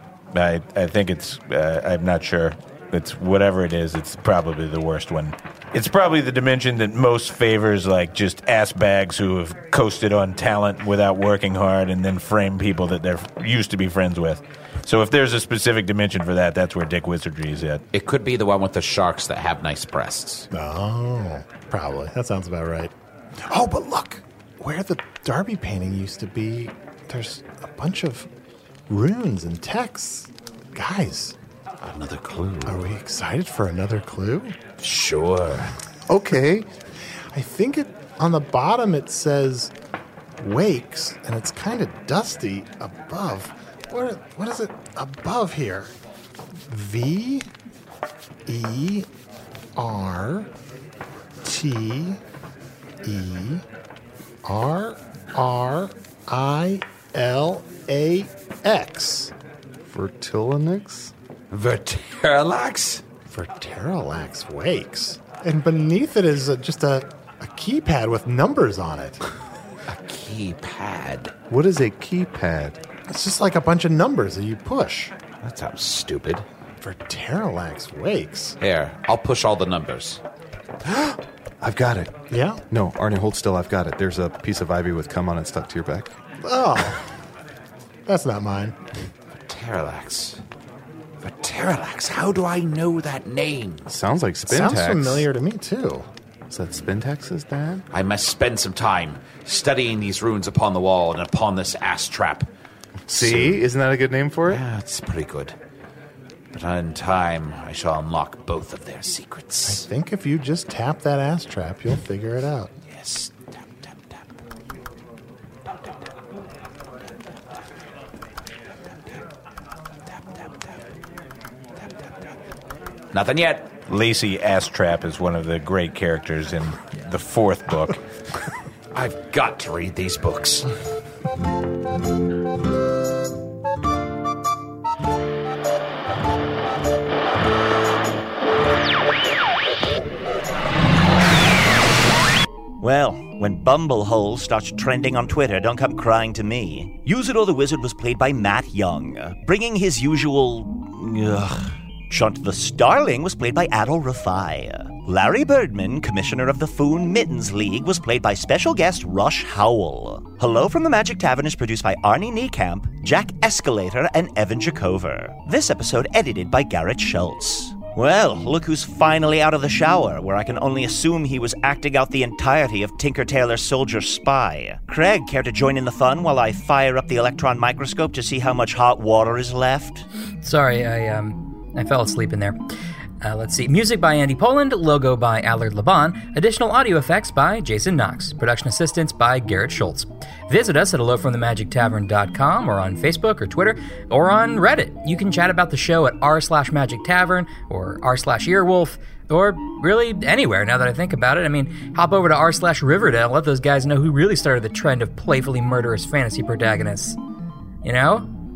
I I think it's uh, I'm not sure. It's whatever it is. It's probably the worst one. It's probably the dimension that most favors like just ass bags who have coasted on talent without working hard and then frame people that they're used to be friends with. So if there's a specific dimension for that, that's where Dick Wizardry is at. It could be the one with the sharks that have nice breasts. Oh, probably. That sounds about right. Oh, but look, where the Derby painting used to be, there's a bunch of runes and texts. Guys, Another clue. are we excited for another clue? Sure. Okay. I think it on the bottom it says wakes, and it's kind of dusty above. What, what is it above here? V E R T E R R I L A X. Vertilinix. Verterilax? for Terralax Wakes. And beneath it is a, just a, a keypad with numbers on it. Keypad. What is a keypad? It's just like a bunch of numbers that you push. That sounds stupid. For Terralax Wakes. Here, I'll push all the numbers. I've got it. Yeah. No, Arnie, hold still. I've got it. There's a piece of ivy with cum on it stuck to your back. Oh. That's not mine. Teralax. Teralax. How do I know that name? Sounds like spin Sounds tax. familiar to me, too. Is that spin taxes, Dad? I must spend some time studying these runes upon the wall and upon this ass trap. See, isn't that a good name for it? Yeah, it's pretty good. But in time, I shall unlock both of their I secrets. think if you just tap that ass trap, you'll figure it out. Yes. Tap, tap, tap. Nothing yet. Lacey Astrap is one of the great characters in the fourth book. I've got to read these books. Well, when Bumblehole starts trending on Twitter, don't come crying to me. Usador the Wizard was played by Matt Young, bringing his usual. Ugh. Chunt the Starling was played by Adol Rafai. Larry Birdman, Commissioner of the Foon Mittens League, was played by special guest Rush Howell. Hello from the Magic Tavern is produced by Arnie Niekamp, Jack Escalator, and Evan Jacover. This episode edited by Garrett Schultz. Well, look who's finally out of the shower, where I can only assume he was acting out the entirety of Tinker Tailor Soldier Spy. Craig, care to join in the fun while I fire up the electron microscope to see how much hot water is left? Sorry, I um, I fell asleep in there. Uh, let's see. Music by Andy Poland. Logo by Allard Laban. Additional audio effects by Jason Knox. Production assistance by Garrett Schultz. Visit us at hellofromthemagictavern.com or on Facebook or Twitter or on Reddit. You can chat about the show at r slash magic tavern or r slash earwolf or really anywhere now that I think about it. I mean, hop over to r slash Riverdale. Let those guys know who really started the trend of playfully murderous fantasy protagonists. You know?